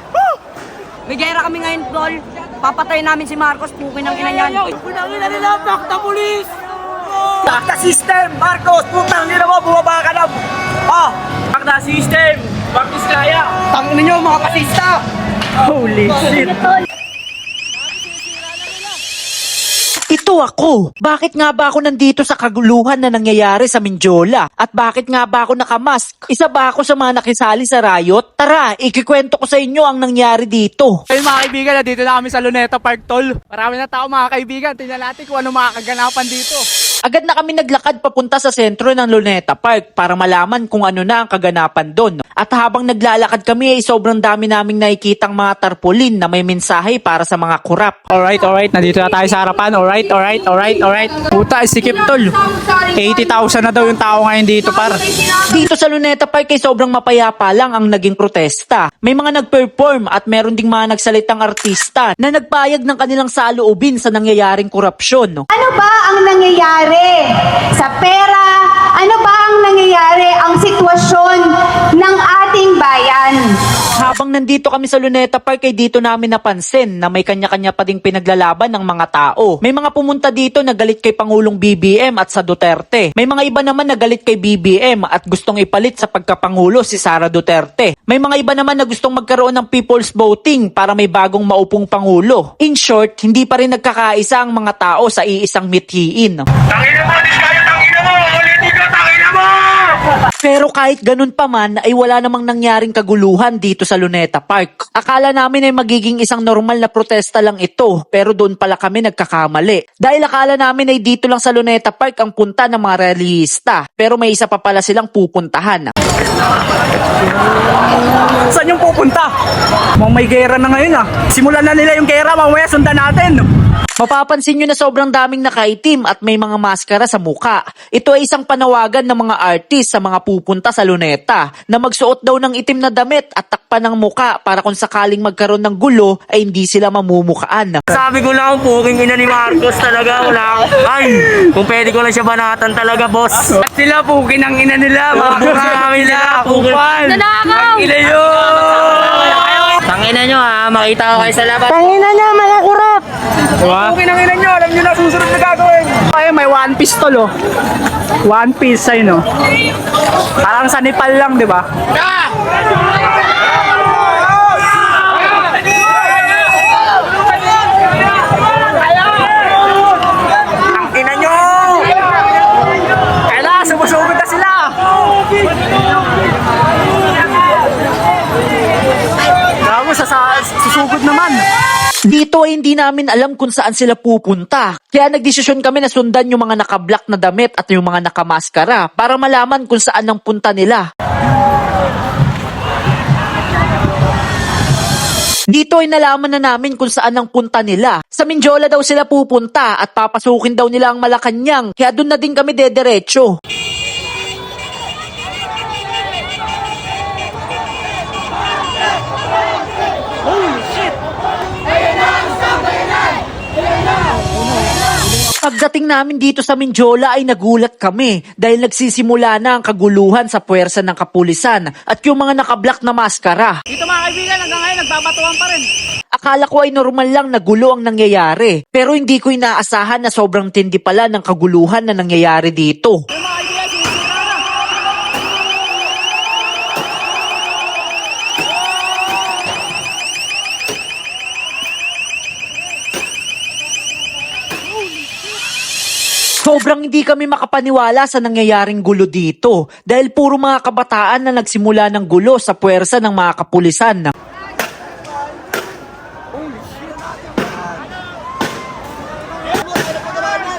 ngayon, tol. Papatay namin si Marcos, pukin ng ina niyan. Putang ina nila, back the police! Takta system! Marcos! Putang ina mo! Bumaba ka na! Ah! Takda system! Bakit kaya? Tangin ninyo mga pasista! Holy shit! Ito ako. Bakit nga ba ako nandito sa kaguluhan na nangyayari sa Mindiola? At bakit nga ba ako nakamask? Isa ba ako sa mga nakisali sa riot? Tara, ikikwento ko sa inyo ang nangyari dito. Ayun mga kaibigan, dito na kami sa Luneta Park, tol. Marami na tao mga kaibigan. Tingnan natin kung ano mga kaganapan dito. Agad na kami naglakad papunta sa sentro ng Luneta Park para malaman kung ano na ang kaganapan doon. At habang naglalakad kami ay sobrang dami naming nakikitang mga tarpaulin na may mensahe para sa mga kurap. Alright, alright. Nandito na tayo sa harapan. Alright, alright, alright, alright. Puta, sikip tol. 80,000 na daw yung tao ngayon dito, par. Dito sa Luneta Park ay sobrang mapayapa lang ang naging protesta. May mga nag-perform at meron ding mga nagsalitang artista na nagpayag ng kanilang saloobin sa nangyayaring korupsyon. Ano ba ang nangyayari sa pera? Ano ba ang nangyayari ang sitwasyon ng ating bayan? Habang nandito kami sa Luneta Park ay dito namin napansin na may kanya-kanya pa ding pinaglalaban ng mga tao. May mga pumunta dito na galit kay Pangulong BBM at sa Duterte. May mga iba naman na galit kay BBM at gustong ipalit sa pagkapangulo si Sara Duterte. May mga iba naman na gustong magkaroon ng people's voting para may bagong maupong pangulo. In short, hindi pa rin nagkakaisa ang mga tao sa iisang mithiin. Tangina mo! Diskaya tangina mo! Ulitin ka! Tangina mo! Pero kahit ganun pa man ay wala namang nangyaring kaguluhan dito sa Luneta Park. Akala namin ay magiging isang normal na protesta lang ito pero doon pala kami nagkakamali. Dahil akala namin ay dito lang sa Luneta Park ang punta ng mga realista pero may isa pa pala silang pupuntahan. Saan yung pupunta? Mukhang may gera na ngayon ah. Simulan na nila yung gera, mamaya sundan natin. Mapapansin nyo na sobrang daming nakaitim at may mga maskara sa muka. Ito ay isang panawagan ng mga artist sa mga pupunta sa luneta na magsuot daw ng itim na damit at takpan ng muka para kung sakaling magkaroon ng gulo ay hindi sila mamumukaan. Sabi ko lang, puking ina ni Marcos talaga. Wala. Ay! Kung pwede ko lang siya banatan talaga, boss. Sila pukin ang ina nila, mga Puking nila, puking. Nanakaw! Ina yun! Tangina nyo ha, makita ko kayo sa labas. Diba? Pukin ang ina nyo, alam nyo na susunod na gagawin. Ay, may one piece tol oh. One piece ay no. Parang sa Nepal lang, di ba? Ang ina nyo! Kailangan, sumusugod na sila. Bravo, sa, sa susugod naman. Dito ay hindi namin alam kung saan sila pupunta. Kaya nagdesisyon kami na sundan yung mga naka-black na damit at yung mga nakamaskara para malaman kung saan ang punta nila. Dito ay nalaman na namin kung saan ang punta nila. Sa Mindiola daw sila pupunta at papasukin daw nila ang Malacanang. Kaya doon na din kami dederecho. Pagdating namin dito sa Mindiola ay nagulat kami dahil nagsisimula na ang kaguluhan sa puwersa ng kapulisan at yung mga naka-black na maskara. Dito mga kaibigan, hanggang ngayon, nagbabatuan pa rin. Akala ko ay normal lang na gulo ang nangyayari pero hindi ko inaasahan na sobrang tindi pala ng kaguluhan na nangyayari dito. Yung mga kaibigan, sinisira na. Sobrang hindi kami makapaniwala sa nangyayaring gulo dito dahil puro mga kabataan na nagsimula ng gulo sa puwersa ng mga kapulisan.